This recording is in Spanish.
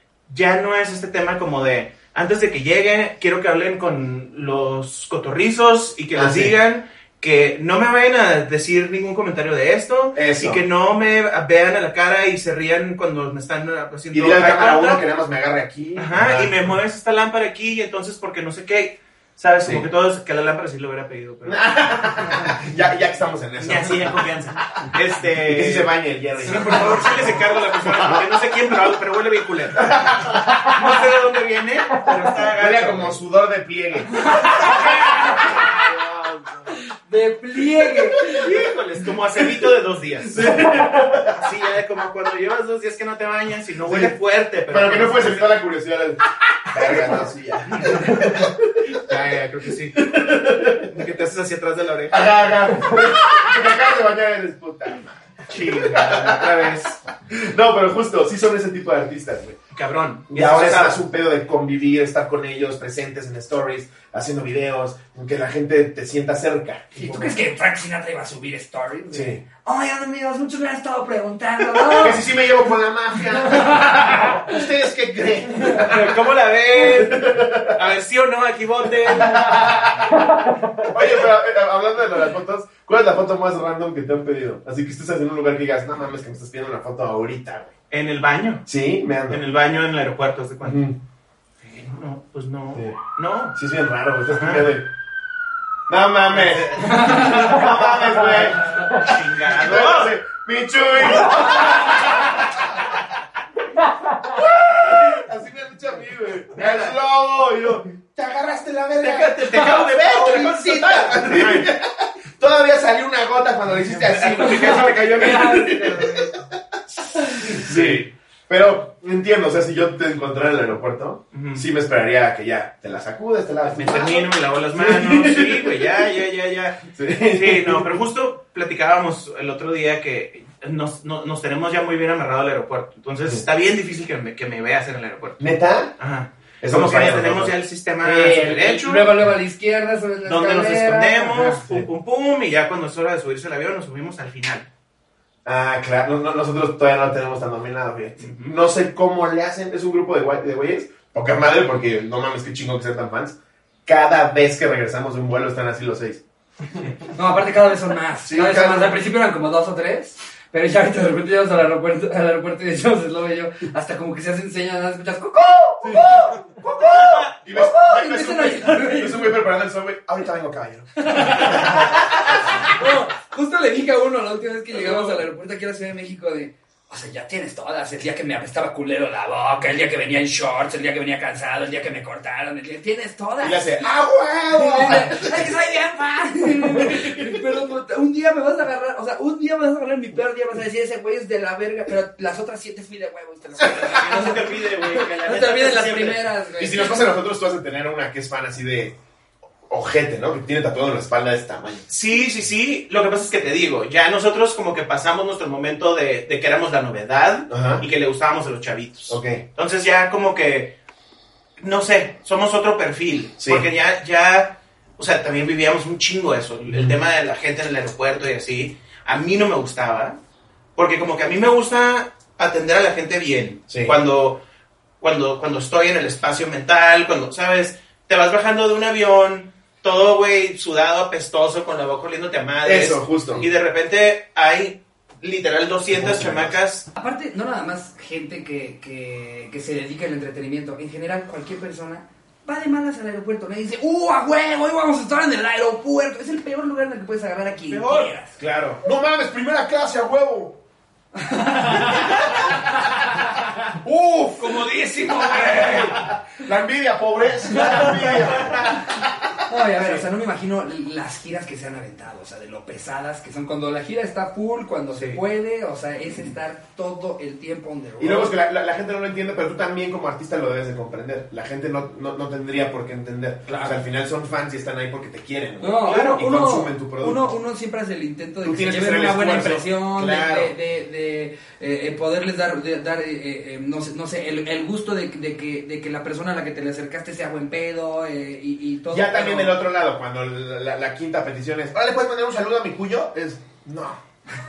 ya no es este tema como de, antes de que llegue, quiero que hablen con los cotorrizos y que Ah, les sí. digan que no me vayan a decir ningún comentario de esto Eso. y que no me vean a la cara y se rían cuando me están ah, haciendo... Y dile al cara cámara corta". uno que nada más me agarre aquí. Ajá, y me mueves esta lámpara aquí y entonces porque no sé qué. ¿Sabes? Sí. Como Ah. que todos, que la lámpara sí lo hubiera pedido, pero... Ya, ya que estamos en eso. Ya, sí, ya confianza. Y que sí se Este... bañe el Jerry. Sí, por favor, sí les encargo a la persona, porque no sé quién, pero, pero huele bien culero. No sé de dónde viene, pero está Huele Ah, gacho, como güey. sudor de pliegue. De pliegue. Híjoles, como a cebito de dos días. Así, ya como cuando llevas dos días que no te bañas y no huele fuerte. Pero, Pero que no fuese toda la curiosidad. el- Verga, no, sí, ya. Ya, ya, creo que sí. De que te haces hacia atrás de la oreja. Ajá, ajá. Si te acabas de bañar eres puta. madre. Chinga, otra vez. No, pero justo, sí son ese tipo de artistas, güey. Cabrón. Y ahora es Eso más un pedo de convivir, estar con ellos, presentes en stories, haciendo videos, en que la gente te sienta cerca. ¿Y tú crees que Frank Sinatra iba a subir stories? de, Sí. Ay, amigos, muchos me han estado preguntando. Que si sí me llevo con la mafia. ¿Ustedes qué creen? ¿Cómo la ven? A ver, sí o no, aquí voten. Oye, pero eh, hablando de lo de las fotos, ¿cuál es la foto más random que te han pedido? Así que estés en un lugar que digas, no mames, que me estás pidiendo una foto ahorita, güey. En el baño. Sí, me ando. En el baño, en el aeropuerto, ¿de cuándo? Ujú. Eh, No, pues no. Sí. No. Sí, es bien raro, güey. Estás Ajá. pidiendo. y- No mames. No mames, güey. Chingado. ¡Mi Chuy! Así me han dicho a mí, cayó en el- Sí. Pero entiendo, o sea, si yo te encontrara en el aeropuerto, Ujú. sí me esperaría a que ya te la sacudes, te laves. Me tus manos. termino, me lavo las manos, sí, güey, ya, ya, ya, ya. Sí, no, pero justo platicábamos el otro día que nos, no- nos tenemos ya muy bien amarrado al aeropuerto. Entonces Sí. está bien difícil que me, que me veas en el aeropuerto. ¿Neta? Ajá. Eso Como nos que ya pasa a tenemos nosotros. ya el sistema El- hecho. Luego, luego a la izquierda, sobre la donde nos escalera. escondemos, Ajá, sí. pum, pum, pum, y ya cuando es hora de subirse al avión nos subimos al final. Ah, claro, no- no, nosotros todavía no tenemos tan dominado, fíjate. Ujú. No sé cómo le hacen, es un grupo de guay- de güeyes, poca madre, porque no mames, qué chingón que sean tan fans. Cada vez que regresamos de un vuelo están así los seis. No, aparte cada vez son más. Sí, cada vez cada- son más. Al principio eran como dos o tres. Pero ya ahorita de repente llegamos al aeropuerto, al aeropuerto y decimos, lo veo yo, hasta como que se hacen señas, nada más escuchas, ¡Cucú! ¡Cucú! ¡Cucú! Y ves, ¡Cucú! ves- Oh, ves Y un empiezan a llorar. güey- ves un güey preparando el subway, ahorita vengo, caballero. No, justo le dije a uno la última vez que llegamos al aeropuerto aquí a la Ciudad de México de, o sea, ya tienes todas, el día que me apestaba culero la boca, el día "Oh, que venía en shorts, el día que venía cansado, el día que me cortaron, el día, tienes todas. Y le hace, ¡ah, huevo! Ay, que soy bien fan. Pero pues, un día me vas a agarrar, o sea, un día me vas a agarrar mi peor día, vas a decir, ese güey es de la verga, pero las otras siete fui de huevos. te las- No se te olvide, güey. No te olvides las primeras, güey. Y si nos pasa a nosotros, tú vas a tener una que es fan así de ojete, ¿no? Que tiene tatuado en la espalda de este tamaño. Sí, sí, sí. Lo que pasa es que te digo, ya nosotros como que pasamos nuestro momento de, de que éramos la novedad Ajá. y que le gustábamos a los chavitos. Ok. Entonces ya como que, no sé, somos otro perfil. Sí. Porque ya, ya, o sea, también vivíamos un chingo eso. El tema de la gente en el aeropuerto y así. A mí no me gustaba. Porque como que a mí me gusta atender a la gente bien. Sí. Cuando, cuando, cuando estoy en el espacio mental, cuando, ¿sabes? Te vas bajando de un avión, todo, güey, sudado, apestoso, con la boca oliéndote a madres. Eso, justo. Y de repente hay literal 200 Ojo, chamacas. Aparte, no nada más gente que, que, que se dedica al entretenimiento. En general, cualquier persona va de malas al aeropuerto. Me dice, ¡uh, a huevo! Hoy vamos a estar en el aeropuerto. Es el peor lugar en el que puedes agarrar a quien Peor. quieras. Claro. No mames, primera clase a huevo. Uf, Comodísimo, la envidia, pobreza, la envidia. No, y a ver, o sea, no me imagino las giras que se han aventado, o sea, de lo pesadas que son. Cuando la gira está full, cuando se Sí. puede, o sea, es estar todo el tiempo on the road. Y luego es que la, la- la gente no lo entiende, pero tú también como artista lo debes de comprender. La gente no, no, no tendría por qué entender. Claro. O sea, al final son fans y están ahí porque te quieren. güey. No, Claro, uno, y uno- consumen tu producto. uno- uno siempre hace el intento de Tú que se tienes que lleven hacer el una buena esfuerzo, impresión, de- claro. de, de- de, eh, eh, poderles dar, de- dar eh, eh, eh, no sé, no sé el, el gusto de, de que, de que la persona a la que te le acercaste sea buen pedo eh, y, y todo. ya también pero- del otro lado, cuando la, la- la quinta petición es, ¿le puedes mandar un saludo a mi cuyo? Es, no.